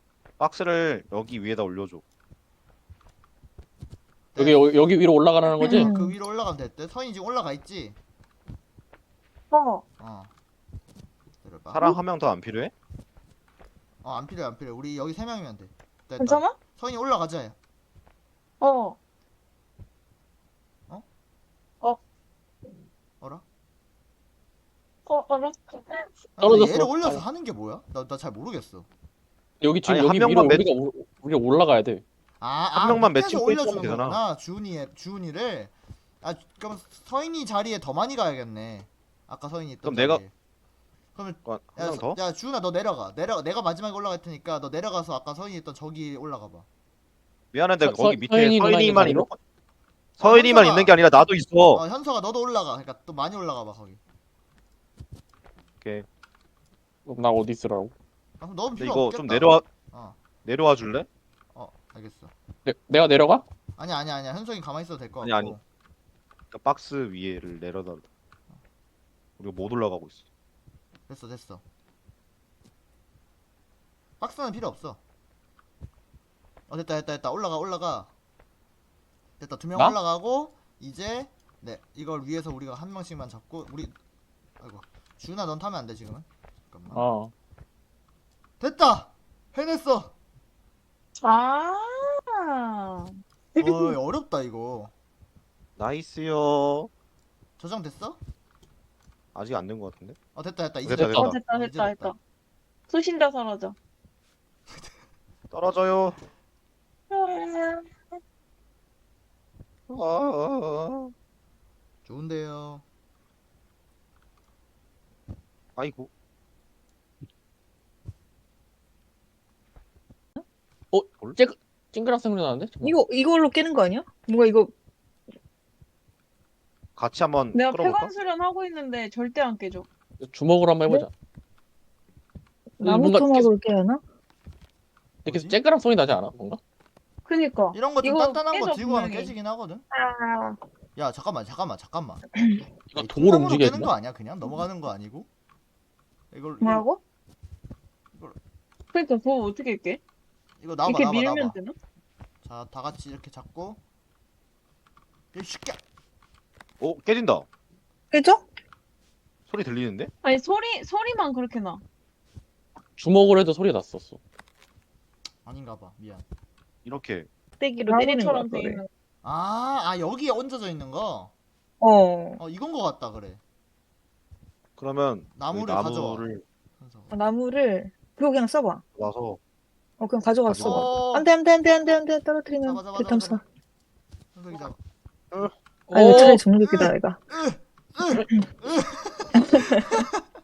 응? 박스를 여기 위에다 올려줘. 여기 여기, 여기 위로 올라가라는 거지? 음. 그 위로 올라가면 됐대. 서인이 지금 올라가 있지. 어. 어. 음? 사람 한 명 더 안 필요해? 어 안 필요해 안 필요해. 우리 여기 세 명이면 돼. 됐다. 괜찮아? 서인이 올라가자. 어. 어라? 어, 알았어. 아, 떨어졌어. 근데 얘를 올려서. 하는 게 뭐야? 나 나 잘 모르겠어. 여기 지금 아니, 한 여기 위로 명만 매- 우리가 올- 우리가 올라가야 돼. 아, 한 아, 명만 밑에서 매칭 올려주는 포인트하면 되잖아. 거구나. 주은이 주은이를. 아 그럼 서인이 자리에 더 많이 가야겠네. 아까 서인이 있던 그럼 내가- 자리에. 그러면 한 야, 명 더? 야 주은아 너 내려가. 내려 내가 마지막에 올라갈 테니까 너 내려가서 아까 서인이 있던 저기 올라가 봐. 미안한데 서- 거기 서- 밑에 서인이 누나 있는 서인이만? 있는 거. 서인이만 현서가- 있는 게 아니라 나도 있어. 어, 현서가 너도 올라가. 그러니까 또 많이 올라가 봐 거기. 오케이. 그럼 나 어디 있으라고? 아, 그럼 너무 근데 필요 이거 없겠다. 좀 내려와 어, 내려와 줄래? 어, 알겠어. 내, 내가 내려가? 아니 아니 아니야. 현석이 가만히 있어도 될거 아니, 같고. 아니. 그러니까 박스 위에를 내려다. 우리가 못 올라가고 있어. 됐어 됐어. 박스는 필요 없어. 어 됐다 됐다 됐다 올라가 올라가. 됐다 두 명 나? 올라가고 이제 네 이걸 위에서 우리가 한 명씩만 잡고 우리 아이고 주은아 넌 타면 안 돼 지금은. 잠깐만. 어. 됐다 해냈어. 아. 어 어렵다 이거. 나이스요. 저장 됐어? 아직 안 된 것 같은데? 어 됐다 됐다 이제 됐다, 됐다. 어, 됐다, 이제 됐다, 됐다. 됐다. 수신자 사라져. 떨어져요. 아, 아, 아. 좋은데요. 아이고. 쨍 찡그랑 소리 나는데? 잠깐만. 이거 이걸로 깨는 거 아니야? 뭔가 이거 같이 한번 내가 끌어볼까? 폐관 수련 하고 있는데 절대 안 깨져. 주먹으로 한번 해보자. 나무 뭔가 토막으로 깨야 하나? 이렇게 뭐지? 쨍그랑 소리 나지 않아? 뭔가? 그니까. 이런 거 좀 이거 단단한 거 깨져, 들고 가면 분명히. 깨지긴 하거든. 아, 야 잠깐만 잠깐만 잠깐만. 이거 이 동으로 통나무로 움직여야 깨는 되나? 거 아니야? 그냥 넘어가는 거 아니고? 이걸 뭐라고? 이걸- 그러니까 그거 어떻게 깨? 이거 나봐 이렇게 나봐 밀면 나봐. 되나? 자, 다 같이 이렇게 잡고. 이 쉽게. 어 깨진다. 깨져? 소리 들리는데? 아니 소리 소리만 그렇게 나. 주먹으로 해도 소리가 났었어. 아닌가 봐. 미안. 이렇게 떼기로 때리는 거야 나무처럼 돼 그거를. 있는. 아, 아 여기에 얹어져 있는 거. 어 어, 이건 거 같다 그래. 그러면 나무를 그 가져와. 나무를. 어, 나무를 그거 그냥 써봐 와서 어 그냥. 써봐 어, 안돼 안돼 안돼 안돼 안돼. 떨어뜨리면 잡아, 잡아, 대탐사. 현석이 잡아. 아 이거 어, 차라리 죽는 게 낫다 얘가